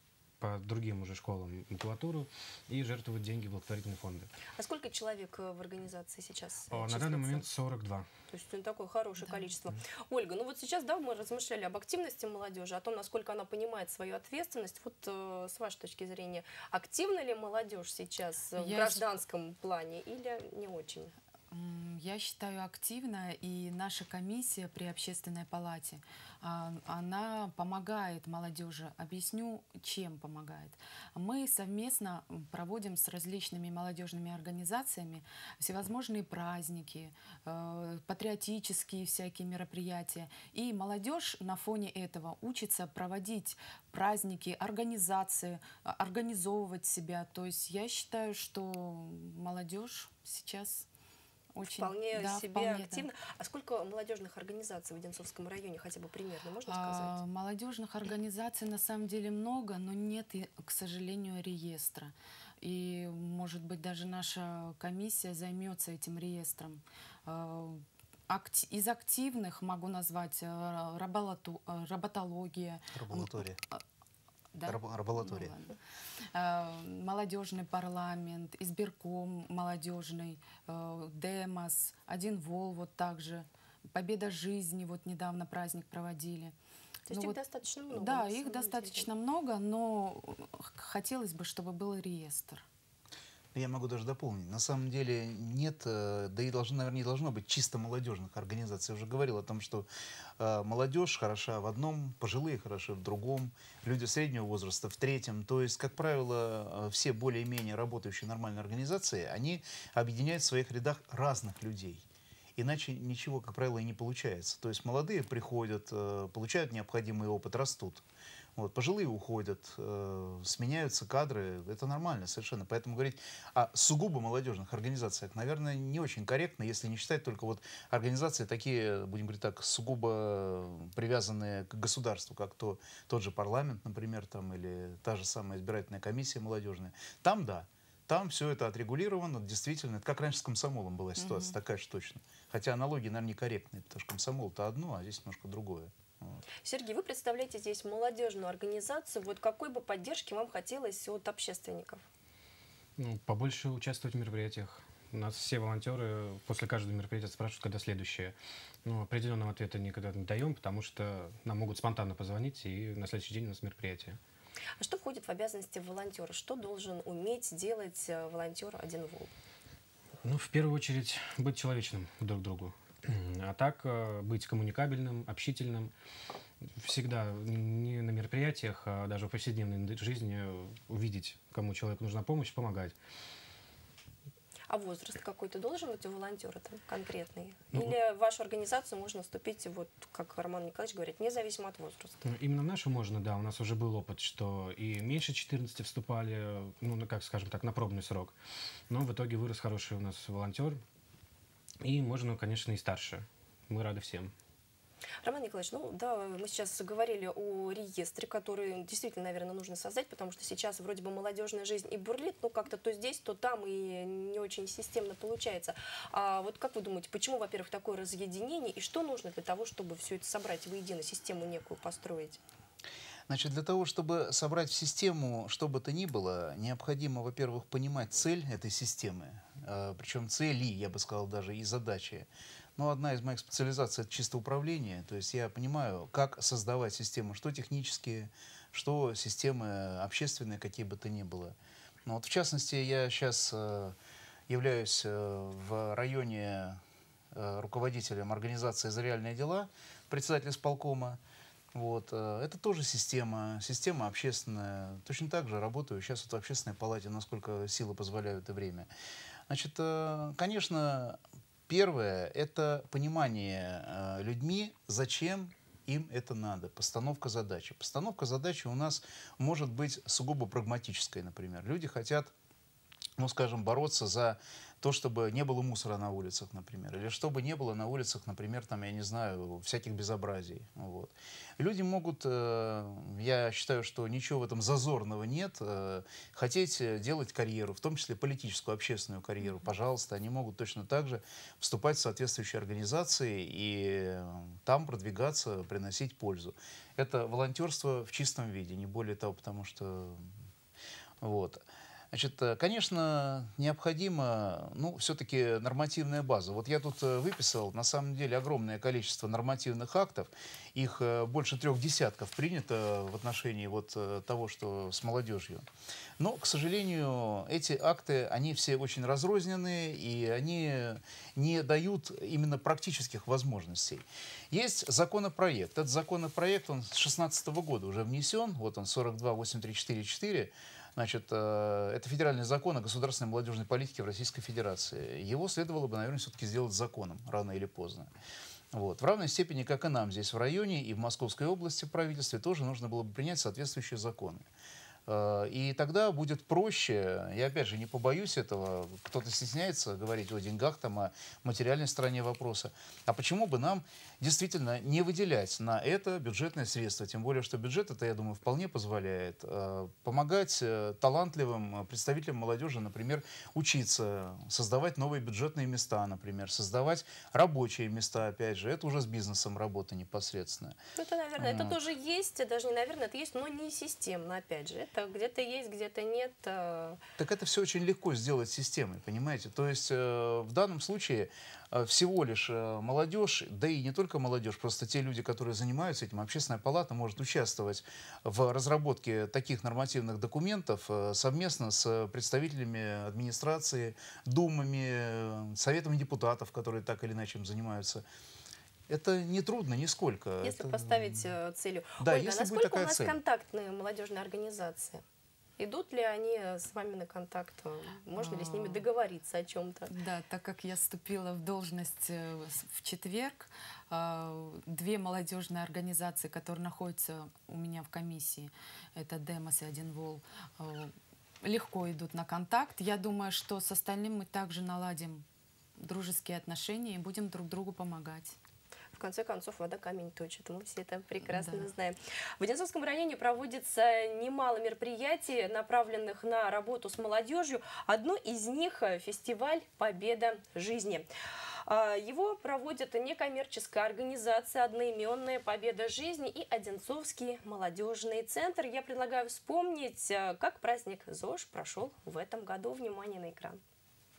по другим уже школам макулатуру и жертвовать деньги в благотворительные фонды. А сколько человек э, в организации сейчас? э, Э, На данный числится? момент 42. То есть ну, такое хорошее Да. количество. Ольга, ну вот сейчас, да, мы размышляли об активности молодежи, о том, насколько она понимает свою ответственность. Вот э, с вашей точки зрения, активна ли молодежь сейчас э, в Я гражданском плане или не очень? Я считаю активно, и наша комиссия при общественной палате, а, она помогает молодежи. Объясню, чем помогает. Мы совместно проводим с различными молодежными организациями всевозможные праздники, э, патриотические всякие мероприятия. И молодежь на фоне этого учится проводить праздники, организации, а, организовывать себя. То есть я считаю, что молодежь сейчас очень вполне да, себе вполне, да. активно. А сколько молодежных организаций в Одинцовском районе, хотя бы примерно, можно А, сказать? молодежных организаций на самом деле много, но нет, к сожалению, реестра. И, может быть, даже наша комиссия займется этим реестром. А, Из активных могу назвать э, раболату- э, работология, Раболатория. Да? Раб-. Ну, ладно. Э, Молодежный парламент, избирком молодежный, э, Демос, Один Вол вот также, Победа жизни, вот недавно праздник проводили. То есть Ну их вот, достаточно много. да, их достаточно деле. много, но х- хотелось бы, чтобы был реестр. Я могу даже дополнить. На самом деле нет, э, да и должно, наверное, не должно быть чисто молодежных организаций. Я уже говорил о том, что э, молодежь хороша в одном, пожилые хороши в другом, люди среднего возраста в третьем. То есть, как правило, э, все более-менее работающие нормальные организации, они объединяют в своих рядах разных людей. Иначе ничего, как правило, и не получается. То есть молодые приходят, получают необходимый опыт, растут. Вот, пожилые уходят, э, сменяются кадры, это нормально совершенно. Поэтому говорить о сугубо молодежных организациях, наверное, не очень корректно, если не считать только вот организации такие, будем говорить так, сугубо привязанные к государству, как то, тот же парламент, например, там, или та же самая избирательная комиссия молодежная. Там да, Там все это отрегулировано, действительно, это как раньше с комсомолом была ситуация, такая же точно. Хотя аналогии, наверное, некорректные, потому что комсомол-то одно, а здесь немножко другое. Вот. Сергей, вы представляете здесь молодежную организацию. Вот какой бы поддержки вам хотелось от общественников? Ну, побольше участвовать в мероприятиях. У нас все волонтеры после каждого мероприятия спрашивают, когда следующее. Но определенного ответа никогда не даем, потому что нам могут спонтанно позвонить, и на следующий день у нас мероприятие. А что входит в обязанности волонтера? Что должен уметь делать э, волонтер один вол? Ну, в первую очередь, быть человечным друг другу. А так, э, быть коммуникабельным, общительным. Всегда не на мероприятиях, а даже в повседневной жизни увидеть, кому человеку нужна помощь, помогать. А возраст какой-то должен быть у волонтера там конкретный? Ну, Или в вашу организацию можно вступить, вот как Роман Николаевич говорит, независимо от возраста? Ну, Именно в нашу можно, да. У нас уже был опыт, что и меньше 14 вступали, ну, на, как скажем так, на пробный срок. Но в итоге вырос хороший у нас волонтер. И можно, конечно, и старше. Мы рады всем. Роман Николаевич, ну да, мы сейчас говорили о реестре, который действительно, наверное, нужно создать, потому что сейчас вроде бы молодежная жизнь и бурлит, ну как-то то здесь, то там, и не очень системно получается. А вот как вы думаете, почему, во-первых, такое разъединение, и что нужно для того, чтобы все это собрать воедино, систему некую построить? Значит, для того, чтобы собрать в систему что бы то ни было, необходимо, во-первых, понимать цель этой системы, причем цели, я бы сказал, даже и задачи. Но одна из моих специализаций – это чисто управление. То есть я понимаю, как создавать системы, что технические, что системы общественные, какие бы то ни было. Ну, вот в частности, я сейчас э, являюсь э, в районе э, руководителем организации «За реальные дела», председатель исполкома. Вот. Это тоже система, система общественная. Точно так же работаю сейчас вот в общественной палате, насколько силы позволяют и время. Значит, э, конечно, первое – это понимание э, людьми, зачем им это надо, постановка задачи. Постановка задачи у нас может быть сугубо прагматической, например. Люди хотят ну, скажем, бороться за то, чтобы не было мусора на улицах, например, или чтобы не было на улицах, например, там, я не знаю, всяких безобразий. Вот. Люди могут, э, я считаю, что ничего в этом зазорного нет, э, хотеть э, делать карьеру, в том числе политическую, общественную карьеру, пожалуйста, они могут точно так же вступать в соответствующие организации и там продвигаться, приносить пользу. Это волонтерство в чистом виде, не более того, потому что вот. Значит, э, конечно, необходима, ну, все-таки нормативная база. Вот я тут э, выписал, на самом деле, огромное количество нормативных актов. Их э, больше трех десятков принято в отношении вот того, что с молодежью. Но, к сожалению, эти акты, они все очень разрозненные, и они не дают именно практических возможностей. Есть законопроект. Этот законопроект, он с 2016 года уже внесен, вот он 428344, Значит, э, это федеральный закон о государственной молодежной политике в Российской Федерации. Его следовало бы, наверное, все-таки сделать законом рано или поздно. Вот. В равной степени, как и нам здесь в районе и в Московской области в правительстве, тоже нужно было бы принять соответствующие законы. Э, И тогда будет проще, я опять же не побоюсь этого, кто-то стесняется говорить о деньгах, там, о материальной стороне вопроса. А почему бы нам действительно не выделять на это бюджетные средства? Тем более, что бюджет это, я думаю, вполне позволяет э, помогать э, талантливым э, представителям молодежи, например, учиться, создавать новые бюджетные места, например, создавать рабочие места, опять же. Это уже с бизнесом работа непосредственно. Ну, это, наверное, это Вот. тоже есть, даже не наверное, это есть, но не системно, опять же. Это где-то есть, где-то нет. Так это все очень легко сделать системой, понимаете? То есть в данном случае всего лишь э, молодежь, да и не только молодежь, просто те люди, которые занимаются этим, общественная палата может участвовать в разработке таких нормативных документов э, совместно с представителями администрации, думами, э, советами депутатов, которые так или иначе им занимаются. Это не трудно нисколько. Если Это- поставить э, целью. Да, Ольга, если будет насколько такая у нас цель. контактные молодежные организации? Идут ли они с вами на контакт? Можно ли с ними А. договориться о чем-то? Да, так как я вступила в должность э, в четверг, э, две молодежные организации, которые находятся у меня в комиссии, это Демос и Один Вол, э, легко идут на контакт. Я думаю, что с остальным мы также наладим дружеские отношения и будем друг другу помогать. В конце концов, вода камень точит. Мы все это прекрасно Да. знаем. В Одинцовском районе проводится немало мероприятий, направленных на работу с молодежью. Одно из них – фестиваль «Победа жизни». А, Его проводят некоммерческая организация «Одноименная победа жизни» и Одинцовский молодежный центр. Я предлагаю вспомнить, а, как праздник ЗОЖ прошел в этом году. Внимание на экран.